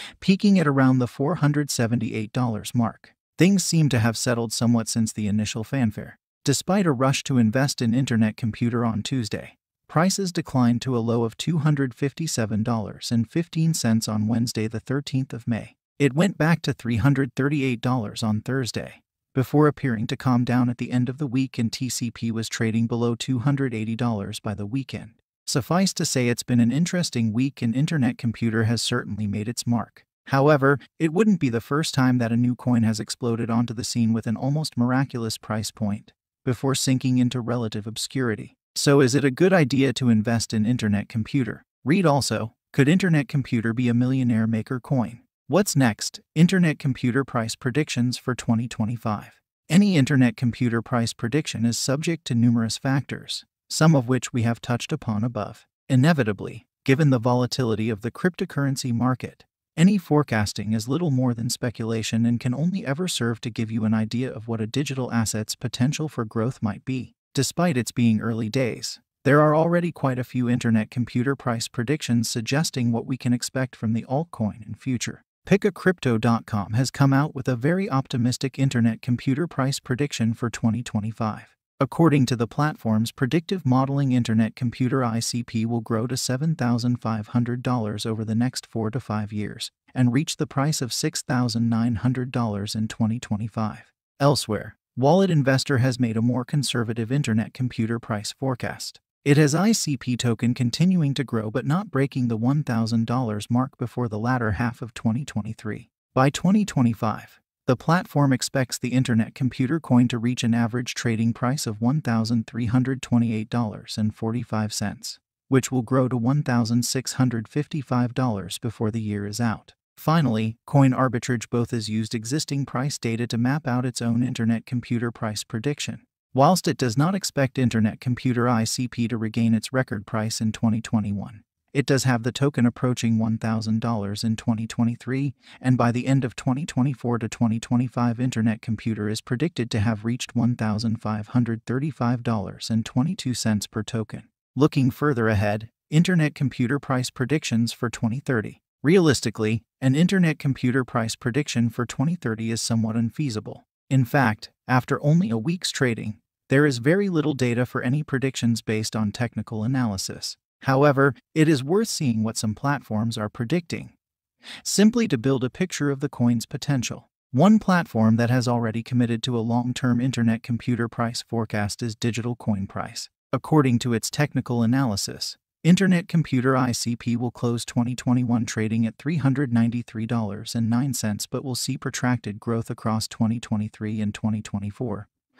peaking at around the $478 mark. Things seem to have settled somewhat since the initial fanfare. Despite a rush to invest in Internet Computer on Tuesday, prices declined to a low of $257.15 on Wednesday, the 13th of May. It went back to $338 on Thursday, before appearing to calm down at the end of the week and ICP was trading below $280 by the weekend. Suffice to say it's been an interesting week and Internet Computer has certainly made its mark. However, it wouldn't be the first time that a new coin has exploded onto the scene with an almost miraculous price point, before sinking into relative obscurity. So is it a good idea to invest in Internet Computer? Read also, could Internet Computer be a millionaire maker coin? What's next? Internet Computer Price Predictions for 2025. Any Internet Computer Price prediction is subject to numerous factors, some of which we have touched upon above. Inevitably, given the volatility of the cryptocurrency market, Any forecasting is little more than speculation and can only ever serve to give you an idea of what a digital asset's potential for growth might be. Despite its being early days, there are already quite a few internet computer price predictions suggesting what we can expect from the altcoin in future. PickaCrypto.com has come out with a very optimistic internet computer price prediction for 2025. According to the platform's predictive modeling, Internet Computer ICP will grow to $7,500 over the next four to five years and reach the price of $6,900 in 2025. Elsewhere, Wallet Investor has made a more conservative Internet Computer price forecast. It has ICP token continuing to grow but not breaking the $1,000 mark before the latter half of 2023. By 2025, the platform expects the Internet Computer Coin to reach an average trading price of $1,328.45, which will grow to $1,655 before the year is out. Finally, Coin Arbitrage Bot has used existing price data to map out its own Internet Computer price prediction. Whilst it does not expect Internet Computer ICP to regain its record price in 2021, it does have the token approaching $1,000 in 2023, and by the end of 2024 to 2025, Internet Computer is predicted to have reached $1,535.22 per token. Looking further ahead, Internet Computer price predictions for 2030. Realistically, an Internet Computer price prediction for 2030 is somewhat unfeasible. In fact, after only a week's trading, there is very little data for any predictions based on technical analysis. However, it is worth seeing what some platforms are predicting, simply to build a picture of the coin's potential. One platform that has already committed to a long-term internet computer price forecast is Digital Coin Price. According to its technical analysis, Internet Computer ICP will close 2021 trading at $393.09 but will see protracted growth across 2023 and 2024,